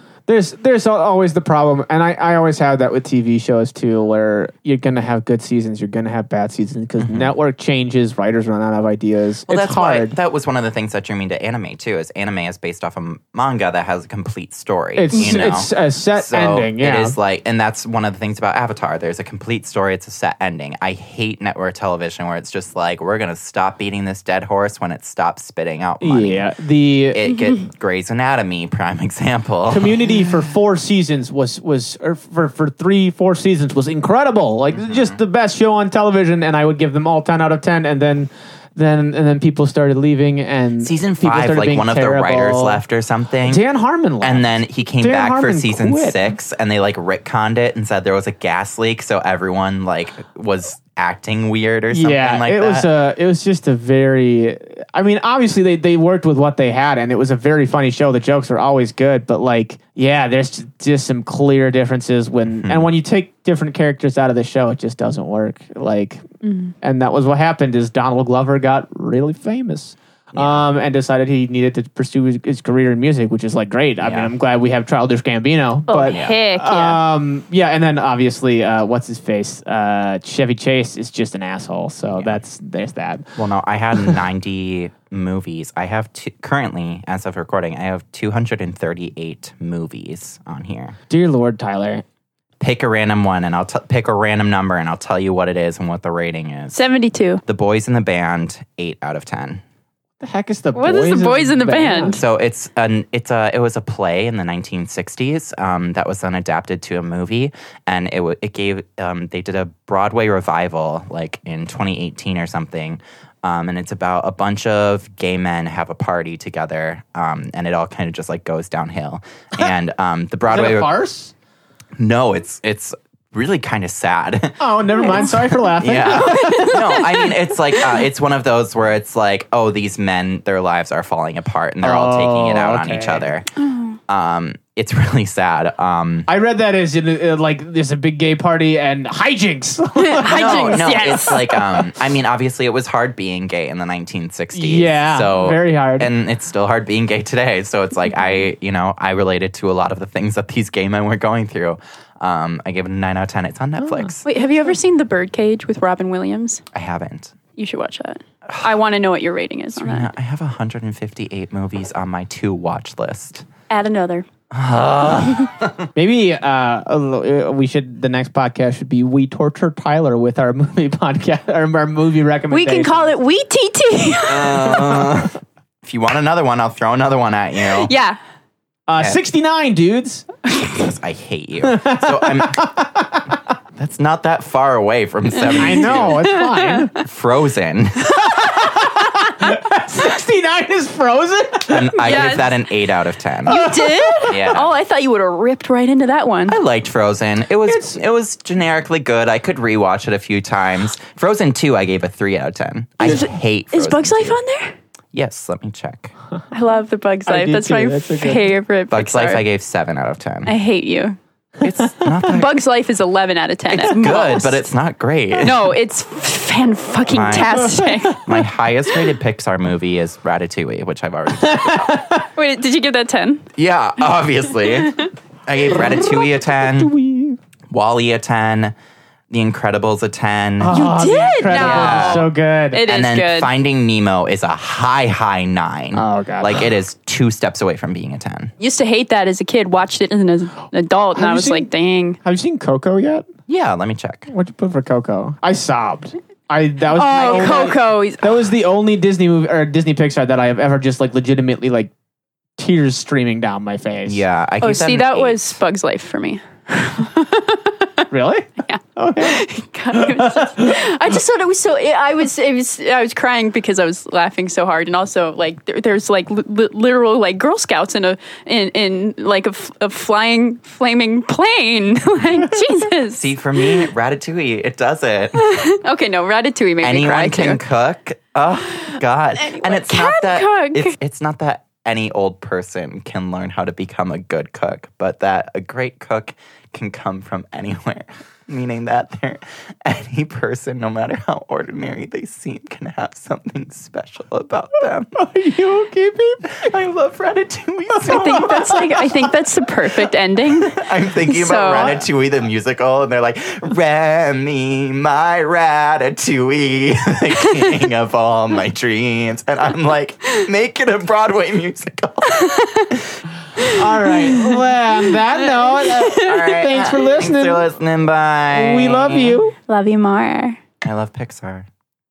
There's there's always the problem, and I, I always have that with TV shows too, where you're gonna have good seasons, you're gonna have bad seasons because network changes, writers run out of ideas. Mm-hmm. Well, it's that's hard. why that was one of the things that drew me to anime too. Is anime is based off a manga that has a complete story. It's you know? it's a set So ending. Yeah, It is like, and that's one of the things about Avatar. There's a complete story. It's a set ending. I hate network television where it's just like we're gonna stop beating this dead horse when it stops spitting out money. yeah. The It get Grey's Anatomy prime example. community for four seasons was was or for for three four seasons was incredible like Mm-hmm. just the best show on television and i would give them all 10 out of 10 and then then and then people started leaving and Season people five, started like being one of the terrible. writers left or something. dan harmon left. and then he came Dan back Harmon for season quit. six, and they like retconned it and said there was a gas leak, so everyone like was acting weird or something yeah like it that. was a it was just a very i mean obviously they they worked with what they had and it was a very funny show the jokes are always good but like yeah there's just, just some clear differences when Hmm. and when you take different characters out of the show it just doesn't work like and that was what happened is donald glover got really famous um, and decided he needed to pursue his, his career in music, which is like great. I mean, I'm glad we have Childish Gambino, Oh, but heck yeah. um, yeah, and then obviously, uh, what's his face? Uh, Chevy Chase is just an asshole. So that's there's that. Well, no, I had 90 movies. I have two, currently, as of recording, I have 238 movies on here. Dear Lord, Tyler. Pick a random one, and I'll t- pick a random number, and I'll tell you what it is and what the rating is. 72. The Boys in the Band, eight out of ten. The heck is the What boys is the boys in the band? So it's an it's a it was a play in the 1960s um, that was then adapted to a movie, and it w- it gave um, they did a Broadway revival like in 2018 or something. Um, and it's about a bunch of gay men have a party together, um, and it all kind of just like goes downhill. And um, the Is that Broadway, a farce? no, it's it's really kind of sad. Oh, never mind. Sorry for laughing. Yeah. no, I mean it's like uh, it's one of those where it's like, oh, these men, their lives are falling apart, and they're all taking it out on each okay. other. Um, it's really sad. Um, I read that as in, uh, like there's a big gay party and hijinks. no, Hijinks, no, yes. it's like um, I mean, obviously, it was hard being gay in the 1960s. Yeah, so very hard. and it's still hard being gay today. So it's like I, you know, I related to a lot of the things that these gay men were going through. Um, I gave it a nine out of ten. It's on Netflix. Wait, have you ever seen The Birdcage with Robin Williams? I haven't. You should watch that. I want to know what your rating is on that. I have 158 movies on my to watch list. Add another. Maybe uh, a little- uh, we should. The next podcast should be "We Torture Tyler" with our movie podcast, our, our movie recommendation. We recommendation. can call it We TT. If you want another one, I'll throw another one at you. yeah. Uh, sixty nine dudes. Because I hate you. So I'm. That's not that far away from 70. I know it's fine. Frozen. Sixty nine is frozen. And I Yes. give that an 8 out of 10. You Did? Yeah. Oh, I thought you would have ripped right into that one. I liked Frozen. It was it was generically good. I could rewatch it a few times. Frozen 2, I gave a 3 out of 10. I hate Frozen Is Bugs 2. Life on there? Yes, let me check. I love the Bugs I Life. do That's too. my That's a good- favorite. Bugs Pixar. Life, I gave 7 out of 10. I hate you. It's not that Bugs Life is 11 out of 10. at good, most. but it's not great. No, it's fan fucking tastic. My highest rated Pixar movie is Ratatouille, which I've already Wait, did you give that 10? Yeah, obviously. I gave Ratatouille a 10, WALL-E a 10, The Incredibles a 10. Oh, you did? The Incredibles No. is so good. It is and then good. Finding Nemo is a high, high nine. Oh, God. Like it is two steps away from being a 10. Used to hate that as a kid, watched it as an an adult, and Have I was seen- like, dang. Have you seen Coco yet? Yeah, let me check. What'd you put for Coco? I sobbed. I that was the Oh, only- Coco. he's- That was the only Disney movie or Disney Pixar that I have ever just like legitimately like tears streaming down my face. Yeah, I Oh, see, an that eight. was Bugs Life for me. Really? Yeah. Oh, okay. God, was just- I just thought it was so. I was, it was, I was crying because I was laughing so hard, and also like there, there's like li- li- literal like Girl Scouts in a in in like a, f- a flying flaming plane. like Jesus. See, for me, Ratatouille, it does it. okay, no, Ratatouille made me cry Anyone can too. cook. Oh God! and it's not can that cook. it's it's not that any old person can learn how to become a good cook, but that a great cook can come from anywhere. Meaning that there, any person, no matter how ordinary they seem, can have something special about them. Are you okay, babe? I love Ratatouille so I think that's like I think that's the perfect ending. I'm thinking So- about Ratatouille the musical, and they're like, Remy, my Ratatouille, the king of all my dreams. And I'm like, make it a Broadway musical. All right. Well, on that note, uh, All right. Thanks for listening. Thanks for listening. Bye. we love you. Love you more. I love Pixar.